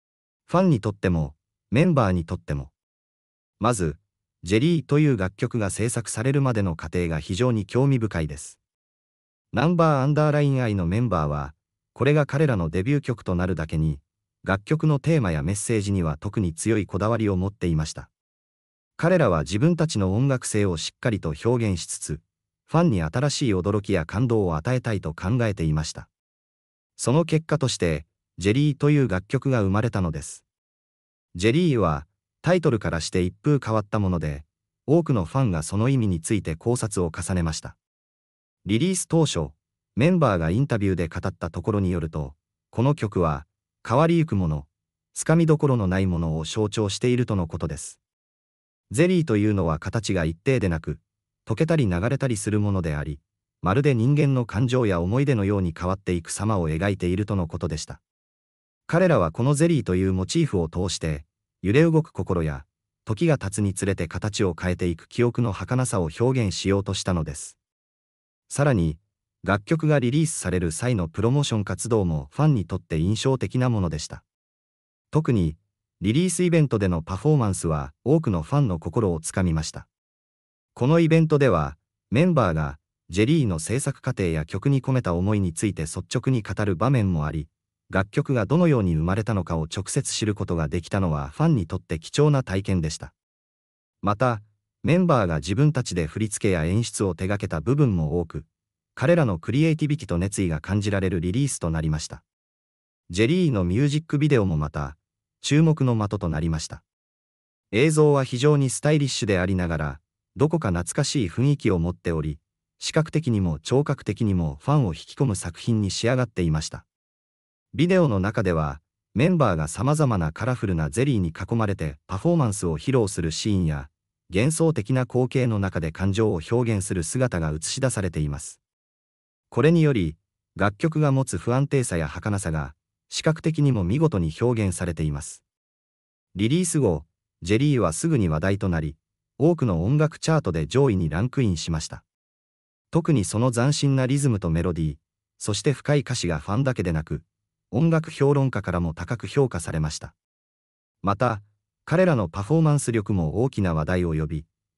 ファンにとっても、メンバーにとっても。まず、ジェリーという楽曲が制作されるまでの過程が非常に興味深いです。ナンバーアンダーライン愛のメンバーは、これが彼らのデビュー曲となるだけに、楽曲のテーマやメッセージには特に強いこだわりを持っていました。彼らは自分たちの音楽性をしっかりと表現しつつ、ファンに新しい驚きや感動を与えたいと考えていました。その結果として、ジェリーという楽曲が生まれたのです。ジェリーは、タイトルからして一風変わったもので、多くのファンがその意味について考察を重ねました。リリース当初、メンバーがインタビューで語ったところによると、この曲は、変わりゆくもの、つかみどころのないものを象徴しているとのことです。ゼリーというのは形が一定でなく、溶けたり流れたりするものであり、まるで人間の感情や思い出のように変わっていく様を描いているとのことでした。彼らはこのゼリーというモチーフを通して、揺れ動く心や、時が経つにつれて形を変えていく記憶の儚さを表現しようとしたのです。さらに、楽曲がリリースされる際のプロモーション活動もファンにとって印象的なものでした。特に、リリースイベントでのパフォーマンスは多くのファンの心をつかみました。このイベントでは、メンバーがジェリーの制作過程や曲に込めた思いについて率直に語る場面もあり、楽曲がどのように生まれたのかを直接知ることができたのはファンにとって貴重な体験でした。また、メンバーが自分たちで振り付けや演出を手掛けた部分も多く、彼らのクリエイティビティと熱意が感じられるリリースとなりました。ジェリーのミュージックビデオもまた、注目の的となりました。映像は非常にスタイリッシュでありながら、どこか懐かしい雰囲気を持っており、視覚的にも聴覚的にもファンを引き込む作品に仕上がっていました。ビデオの中では、メンバーが様々なカラフルなゼリーに囲まれてパフォーマンスを披露するシーンや、幻想的な光景の中で感情を表現する姿が映し出されています。これにより、楽曲が持つ不安定さや儚さが、視覚的にも見事に表現されています。リリース後、ジェリーはすぐに話題となり、多くの音楽チャートで上位にランクインしました。特にその斬新なリズムとメロディー、そして深い歌詞がファンだけでなく、音楽評論家からも高く評価されました。また、彼らのパフォーマンス力も大きな話題を呼び、